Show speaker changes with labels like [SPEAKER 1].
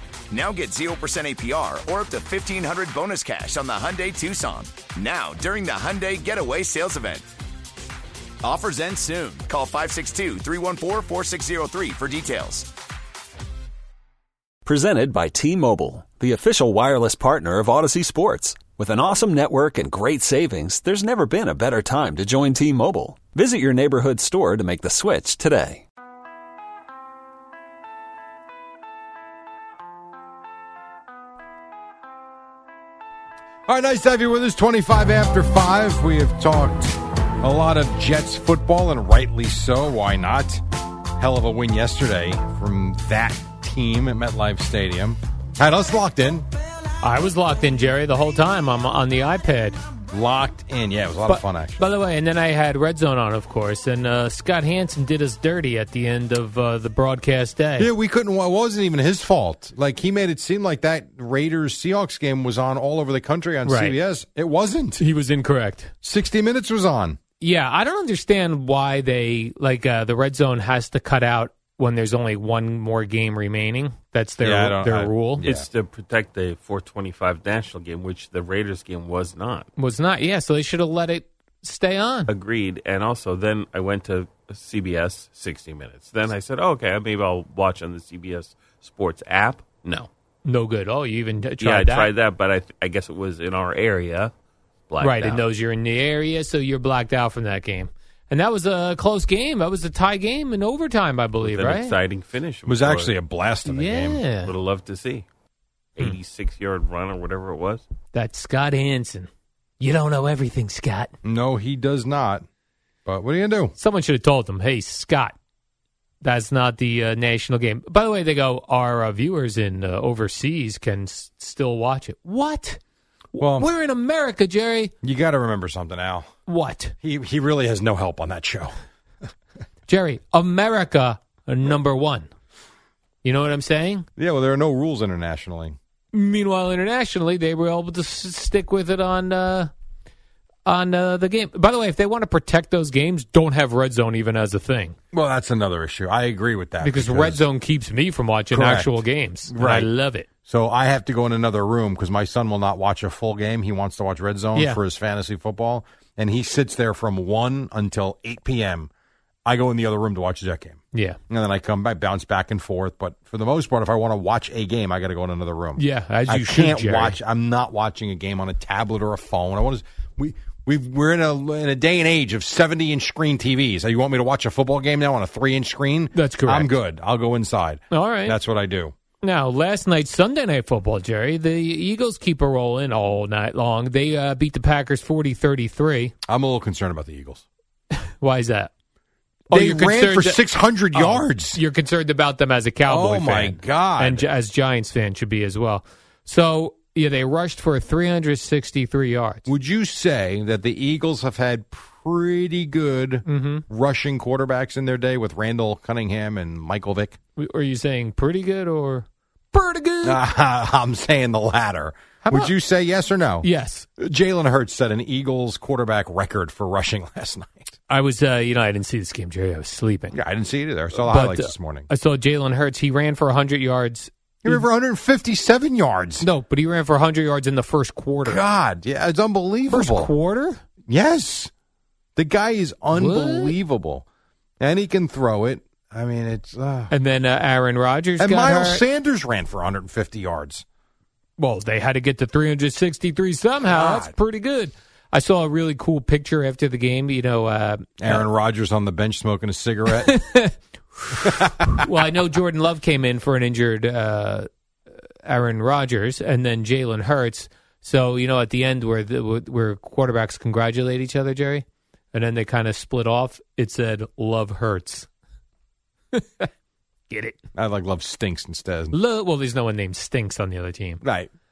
[SPEAKER 1] Now get 0% APR or up to 1500 bonus cash on the Hyundai Tucson. Now, during the Hyundai Getaway Sales Event. Offers end soon. Call 562 314 4603 for details.
[SPEAKER 2] Presented by T Mobile, the official wireless partner of Odyssey Sports. With an awesome network and great savings, there's never been a better time to join T Mobile. Visit your neighborhood store to make the switch today.
[SPEAKER 3] All right, nice to have you with us. 25 after 5. We have talked a lot of Jets football, and rightly so. Why not? Hell of a win yesterday from that team at MetLife Stadium. Had us locked in.
[SPEAKER 4] I was locked in, Jerry, the whole time. I'm on the iPad.
[SPEAKER 3] Locked in. Yeah, it was a lot of fun, actually.
[SPEAKER 4] By the way, and then I had Red Zone on, of course, and uh, Scott Hansen did us dirty at the end of uh, the broadcast day.
[SPEAKER 3] Yeah, we couldn't. Well, it wasn't even his fault. Like, he made it seem like that Raiders Seahawks game was on all over the country on
[SPEAKER 4] Right.
[SPEAKER 3] CBS. It wasn't.
[SPEAKER 4] He was incorrect.
[SPEAKER 3] 60 Minutes was on.
[SPEAKER 4] Yeah, I don't understand why they like uh, the red zone has to cut out when there's only one more game remaining. That's their
[SPEAKER 3] Yeah, I don't-
[SPEAKER 4] their
[SPEAKER 3] I-
[SPEAKER 4] rule.
[SPEAKER 3] yeah.
[SPEAKER 5] It's to protect the 425 national game, which the Raiders game was not.
[SPEAKER 4] Was not yeah, so they should have let it stay on.
[SPEAKER 5] Agreed. And also, then I went to CBS 60 Minutes. Then I said, oh, okay, maybe I'll watch on the CBS Sports app. No.
[SPEAKER 4] No good. Oh, you even tried
[SPEAKER 5] yeah, I
[SPEAKER 4] that.
[SPEAKER 5] tried that, but I, th- I guess it was in our area. Blacked
[SPEAKER 4] right, it
[SPEAKER 5] out.
[SPEAKER 4] knows you're in the area, so you're blacked out from that game. And that was a close game. That was a tie game in overtime, I believe.
[SPEAKER 5] With an
[SPEAKER 4] right?
[SPEAKER 5] exciting finish.
[SPEAKER 3] It was
[SPEAKER 5] which I
[SPEAKER 3] actually a blast in the
[SPEAKER 4] yeah. Hmm.
[SPEAKER 3] game.
[SPEAKER 5] would have loved to see. 86 yard run or whatever it was.
[SPEAKER 4] That's Scott Hansen. You don't know everything, Scott.
[SPEAKER 3] No, he does not. But what are you going to do?
[SPEAKER 4] Someone should have told them, hey, Scott, that's not the uh, national game. By the way, they go, our uh, viewers in uh, overseas can s- still watch it. What?
[SPEAKER 3] Well-
[SPEAKER 4] We're in America, Jerry.
[SPEAKER 3] You got to remember something, Al.
[SPEAKER 4] What?
[SPEAKER 3] He, he really has no help on that show.
[SPEAKER 4] Jerry, America uh, number one. You know what I'm saying?
[SPEAKER 3] Yeah, well, there are no rules internationally.
[SPEAKER 4] Meanwhile, internationally, they were able to s- stick with it on uh, on uh, the game. By the way, if they want to protect those games, don't have red zone even as a thing.
[SPEAKER 3] Well, that's another issue. I agree with that
[SPEAKER 4] because, red zone keeps me from watching
[SPEAKER 3] Correct.
[SPEAKER 4] actual games. And I
[SPEAKER 3] Right.
[SPEAKER 4] love it.
[SPEAKER 3] So I have to go in another room because my son will not watch a full game. He wants to watch red zone
[SPEAKER 4] Yeah.
[SPEAKER 3] for his fantasy football, and he sits there from one until eight p.m. I go in the other room to watch that game,
[SPEAKER 4] Yeah.
[SPEAKER 3] and then I come back, bounce back and forth. But for the most part, if I want to watch a game, I got to go in another room.
[SPEAKER 4] Yeah, as
[SPEAKER 3] I
[SPEAKER 4] you should,
[SPEAKER 3] can't
[SPEAKER 4] Jerry.
[SPEAKER 3] watch. I'm not watching a game on a tablet or a phone. I want to. We we we're in a in a day and age of 70 inch screen TVs. You want me to watch a football game now on a three inch screen?
[SPEAKER 4] That's correct.
[SPEAKER 3] I'm good. I'll go inside.
[SPEAKER 4] All right.
[SPEAKER 3] That's what I do.
[SPEAKER 4] Now, last night, Sunday night football, Jerry, the Eagles keep a rolling all night long. They uh, beat the Packers 40 33.
[SPEAKER 3] I'm a little concerned about the Eagles.
[SPEAKER 4] Why is that?
[SPEAKER 3] Oh,
[SPEAKER 4] They
[SPEAKER 3] you ran
[SPEAKER 4] concerned
[SPEAKER 3] for
[SPEAKER 4] that-
[SPEAKER 3] 600
[SPEAKER 4] Oh,
[SPEAKER 3] yards.
[SPEAKER 4] You're concerned about them as a Cowboy
[SPEAKER 3] Oh,
[SPEAKER 4] fan.
[SPEAKER 3] my God.
[SPEAKER 4] And gi- as Giants fan should be as well. So, yeah, they rushed for 363 yards.
[SPEAKER 3] Would you say that the Eagles have had pretty good
[SPEAKER 4] Mm-hmm.
[SPEAKER 3] rushing quarterbacks in their day with Randall Cunningham and Michael Vick?
[SPEAKER 4] W- Are you saying pretty good or pretty good?
[SPEAKER 3] I'm saying the latter.
[SPEAKER 4] How
[SPEAKER 3] Would
[SPEAKER 4] about-
[SPEAKER 3] you say yes or no?
[SPEAKER 4] yes.
[SPEAKER 3] Jalen Hurts set an Eagles quarterback record for rushing last night.
[SPEAKER 4] I was, uh, you know, I didn't see this game, Jerry. I was sleeping.
[SPEAKER 3] Yeah, I didn't see it either. I saw the
[SPEAKER 4] But,
[SPEAKER 3] highlights
[SPEAKER 4] uh,
[SPEAKER 3] this morning.
[SPEAKER 4] I saw Jalen Hurts. He ran for 100 yards.
[SPEAKER 3] He ran for 157 yards.
[SPEAKER 4] No, but he ran for 100 yards in the first quarter.
[SPEAKER 3] God, yeah, it's unbelievable.
[SPEAKER 4] First quarter?
[SPEAKER 3] Yes. The guy is unbelievable. And he can throw it. I mean, it's. Uh...
[SPEAKER 4] And then uh, Aaron Rodgers
[SPEAKER 3] And
[SPEAKER 4] got
[SPEAKER 3] Miles
[SPEAKER 4] hurt.
[SPEAKER 3] Sanders ran for 150 yards.
[SPEAKER 4] well, they had to get to 363 somehow. That's
[SPEAKER 3] God.
[SPEAKER 4] pretty good. I saw a really cool picture after the game. You know, uh,
[SPEAKER 3] Aaron Rodgers on the bench smoking a cigarette.
[SPEAKER 4] well, I know Jordan Love came in for an injured uh, Aaron Rodgers and then Jalen Hurts. So you know, at the end where the, where quarterbacks congratulate each other, Jerry, and then they kind of split off. It said "Love Hurts." Get it?
[SPEAKER 3] I like love stinks instead.
[SPEAKER 4] Love. Well, there's no one named Stinks on the other team.
[SPEAKER 3] Right,